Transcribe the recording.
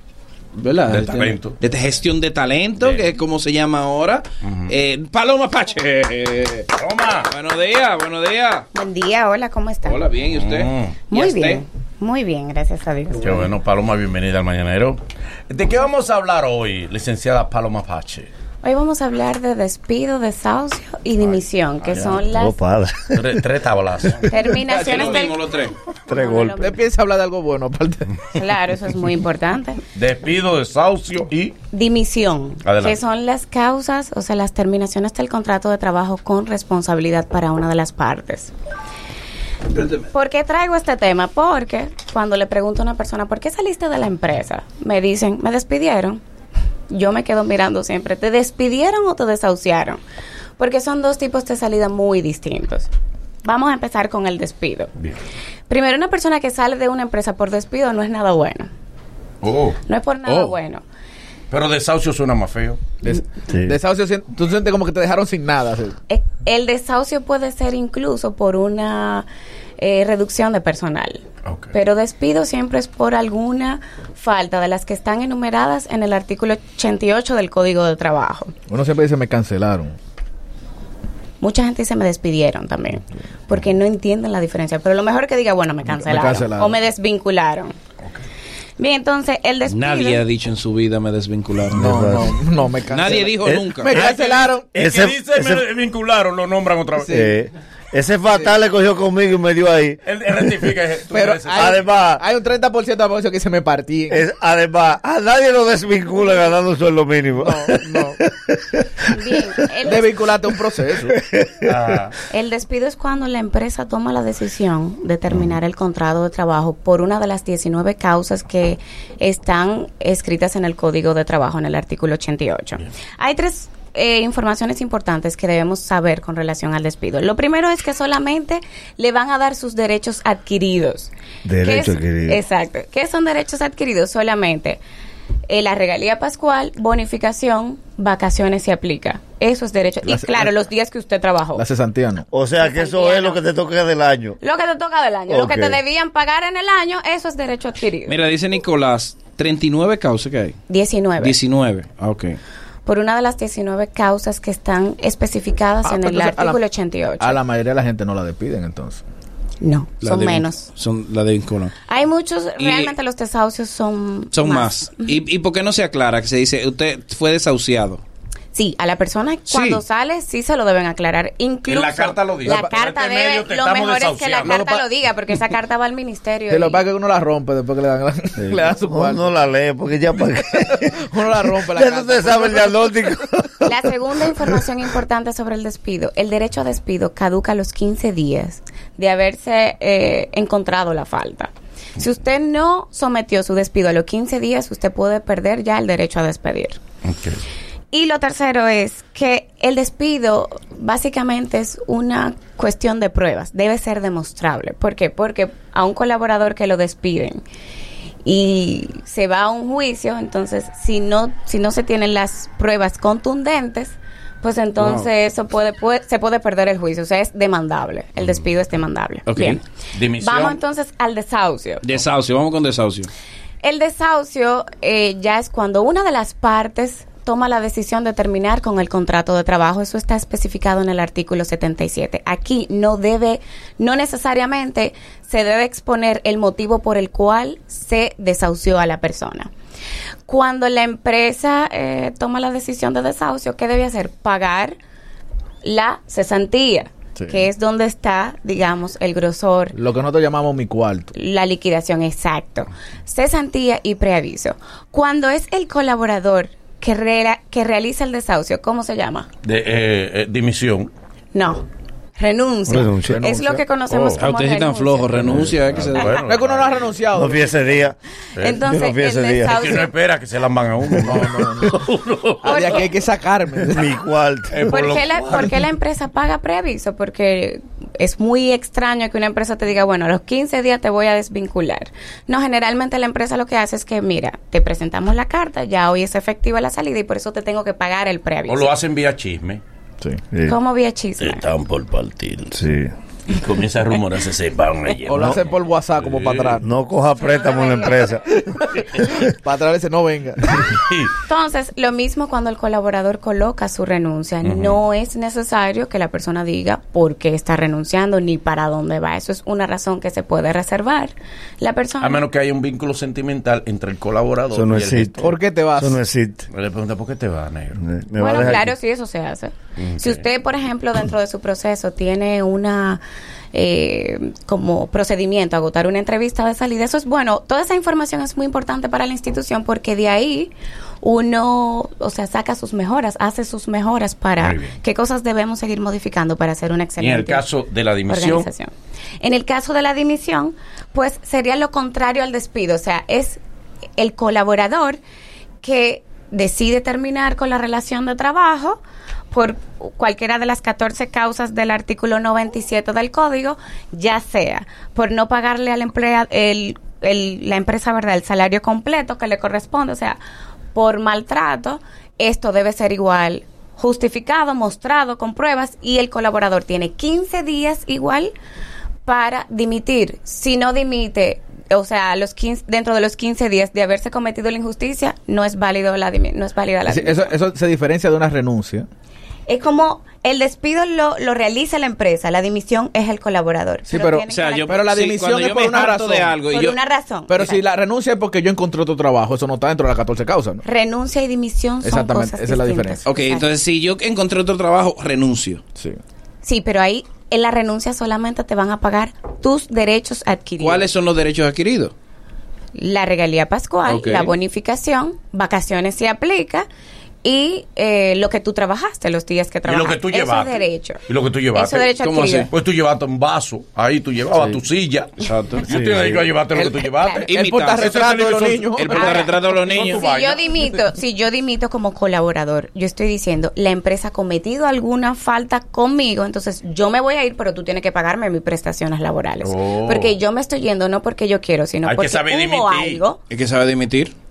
¿Verdad? Este, De talento. De gestión de talento, que es como se llama ahora. Eh, Paloma Pache. Toma. Buenos días, buenos días. Buen día, hola, ¿cómo están? Hola, bien, ¿y usted? Mm. ¿Y a Muy usted? bien, muy bien, gracias a Dios. Qué bueno, Paloma, bienvenida al Mañanero. ¿De qué vamos a hablar hoy, licenciada Paloma Pache? Hoy vamos a hablar de despido, desahucio y dimisión, que son las Oh, padre. Tres, tres tablas. Así lo terminaciones del... mismo los tres. Tres No, no, no, golpes. Usted piensa hablar de algo bueno, aparte. Claro, eso es muy importante. Despido, desahucio y... Dimisión, Adelante. que son las causas, o sea, las terminaciones del contrato de trabajo con responsabilidad para una de las partes. ¿Por qué traigo este tema? Porque cuando le pregunto a una persona, ¿por qué saliste de la empresa? Me dicen, me despidieron. Yo me quedo mirando siempre, ¿te despidieron o te desahuciaron? Porque son dos tipos de salida muy distintos. Vamos a empezar con el despido. Primero, una persona que sale de una empresa por despido no es nada bueno. Oh. No es por nada Oh. bueno. Pero desahucio suena más feo. Des- Sí. Desahucio, sien- tú sientes como que te dejaron sin nada. así. Eh, El desahucio puede ser incluso por una eh, reducción de personal. Ok. Pero despido siempre es por alguna falta de las que están enumeradas en el artículo 88 del Código de Trabajo. Uno siempre dice, me cancelaron. Mucha gente dice me despidieron también, porque no entienden la diferencia. Pero lo mejor que diga, bueno, me cancelaron, cancelaron. o me desvincularon. Bien, entonces el despido... Nadie ha dicho en su vida me desvincularon. No, verdad. no, no, me cancelaron. Nadie dijo Eh, nunca. Me cancelaron. El Ese- Ah, que dice me ese- vincularon, lo nombran otra vez. Eh, ese fatal le cogió conmigo y me dio ahí. Él, él rectifica. eh, tú Pero eres- hay, Además- hay un 30% de apoyo que se me partí. Es- además, a nadie lo desvincula ganando un sueldo mínimo. No, no. Bien, el De vincularte a un proceso. Ah, El despido es cuando la empresa toma la decisión de terminar el contrato de trabajo por una de las 19 causas que están escritas en el Código de Trabajo, en el artículo 88. Hay tres eh, informaciones importantes que debemos saber con relación al despido. Lo primero es que solamente le van a dar sus derechos adquiridos. Derechos ¿Qué es- adquiridos. Exacto. ¿Qué son derechos adquiridos? Solamente eh, la regalía pascual, bonificación, vacaciones se aplica. Eso es derecho. Y Las- claro, los días que usted trabajó. La cesantía no. O sea que eso es lo que te toca del año. Lo que te toca del año, lo que Ok. te debían pagar en el año, eso es derecho adquirido. Mira, dice Nicolás, 39 causas que hay. 19. 19. Ah, ok. Por una de las 19 causas que están especificadas Ah, en pero el entonces a la- artículo 88. A la mayoría de la gente no la despiden, entonces. no, La son de- menos. Son la de vinculan. Hay muchos, Y- realmente los desahucios son Son más. ¿Y, ¿Y por qué no se aclara? Que se dice, usted fue desahuciado. Sí, a la persona cuando sale sí se lo deben aclarar. Incluso la carta lo dice. La Para carta este debe- medio te lo estamos mejor es que la desahuciando. carta Lo que lo pa- diga porque esa carta va al ministerio. Se y- lo pasa que uno la rompe después que le dan, la- le dan su Uno cuarto. no la lee porque ya para qué. Uno la rompe la ya no te carta. sabe el diagnóstico. La segunda información importante sobre el despido. El derecho a despido caduca a los 15 días de haberse eh, encontrado la falta. Si usted no sometió su despido a los 15 días, usted puede perder ya el derecho a despedir. Y lo tercero es que el despido básicamente es una cuestión de pruebas, debe ser demostrable. ¿Por qué? Porque a un colaborador que lo despiden y se va a un juicio, entonces si no si no se tienen las pruebas contundentes, pues entonces Wow. eso puede, puede- se puede perder el juicio, o sea, es demandable. El despido es demandable. Mm. Ok. Bien. Dimisión. Vamos entonces al desahucio. Desahucio, vamos con desahucio. El desahucio eh, ya es cuando una de las partes toma la decisión de terminar con el contrato de trabajo. Eso está especificado en el artículo 77. Aquí no debe, no necesariamente se debe exponer el motivo por el cual se desahució a la persona. Cuando la empresa eh, toma la decisión de desahucio, ¿qué debe hacer? Pagar la cesantía, Sí. que es donde está, digamos, el grosor Lo que nosotros llamamos mi cuarto. la liquidación, exacto. Cesantía y preaviso. Cuando es el colaborador que, rela- que realiza el desahucio, ¿cómo se llama? De, eh, eh, dimisión. No, renuncia. Renuncia. Es lo que conocemos Oh. Ah, como ustedes están renuncia. flojos, renuncia. eh, que se- Bueno, No es que uno no ha renunciado. No fui ese día. Entonces, Eh, Yo no fui el ese día. Si no desahucio... espera que se lamban a uno. No, no, no. De aquí hay que sacarme. Mi cuarto. Eh, por ¿Por lo qué, la, cual- por qué la empresa paga preaviso? Porque es muy extraño que una empresa te diga, bueno, a los 15 días te voy a desvincular. No, generalmente la empresa lo que hace es que, mira, te presentamos la carta, ya hoy es efectiva la salida y por eso te tengo que pagar el preaviso. O lo hacen vía chisme. Sí. Sí. ¿Cómo vía chisme? Están por partir. Sí. Y comienza a rumorarse, se van a llevar. O lo hacen por WhatsApp como para atrás. No coja préstamo en la empresa. Para atrás dice, no venga. Entonces, lo mismo cuando el colaborador coloca su renuncia. No es necesario que la persona diga por qué está renunciando ni para dónde va. Eso es una razón que se puede reservar. La persona... A menos que haya un vínculo sentimental entre el colaborador Eso no y el existe. ¿Por qué te vas? Eso no existe. gestor. Le pregunta, ¿por qué te va, negro? Me- me va a Bueno, dejar claro, aquí. sí, eso se hace. Si usted, por ejemplo, dentro de su proceso tiene una eh, como procedimiento agotar una entrevista de salida, eso es bueno. Toda esa información es muy importante para la institución porque de ahí uno, o sea, saca sus mejoras, hace sus mejoras para Muy bien. qué cosas debemos seguir modificando para hacer Y una en excelente. el caso de la dimisión, organización. En el caso de la dimisión, pues sería lo contrario al despido, o sea, es el colaborador que decide terminar con la relación de trabajo por cualquiera de las 14 causas del artículo 97 del código, ya sea por no pagarle al emplea, el, el- la empresa verdad el salario completo que le corresponde, o sea, por maltrato, esto debe ser igual justificado, mostrado con pruebas y el colaborador tiene 15 días igual para dimitir. Si no dimite, o sea, a los 15 dentro de los 15 días de haberse cometido la injusticia, no es válido la dimi- no es válida la Sí, dimisión. Eso, eso se diferencia de una renuncia. Es como el despido lo, lo realiza la empresa, la dimisión es el colaborador. Sí, pero- tienen o que- Pero la sí, dimisión cuando es yo por me una harto razón. de algo. y por yo- una razón. Pero si Exacto. la renuncia es porque yo encontré otro trabajo, eso no está dentro de las 14 causas, ¿no? renuncia y dimisión son Exactamente, cosas esa es la distintas. diferencia. Ok, Exacto. entonces si yo encontré otro trabajo, renuncio. Sí. Sí, pero ahí en la renuncia solamente te van a pagar tus derechos adquiridos. ¿Cuáles son los derechos adquiridos? la regalía pascual, Ok. la bonificación, vacaciones se aplica y eh, lo que tú trabajaste, los días que y lo trabajaste. que tú Eso llevaste. es derecho. Y lo que tú Eso es llevaste. derecho ¿Cómo adquirido. así? Pues tú llevaste un vaso, ahí tú llevabas tu silla. Exacto. Y tú Sí, tienes ahí. que ir a llevarte lo que El- tú llevaste. Y El mitad. portarretrato de los Eso- niños. El portarretrato de los niños. Si yo dimito, si yo dimito como colaborador, yo estoy diciendo, la empresa ha cometido alguna falta conmigo, entonces yo me voy a ir, pero tú tienes que pagarme mis prestaciones laborales. Oh. Porque yo me estoy yendo no porque yo quiero, sino Hay que porque saber hubo dimitir. algo. ¿Es que sabe dimitir?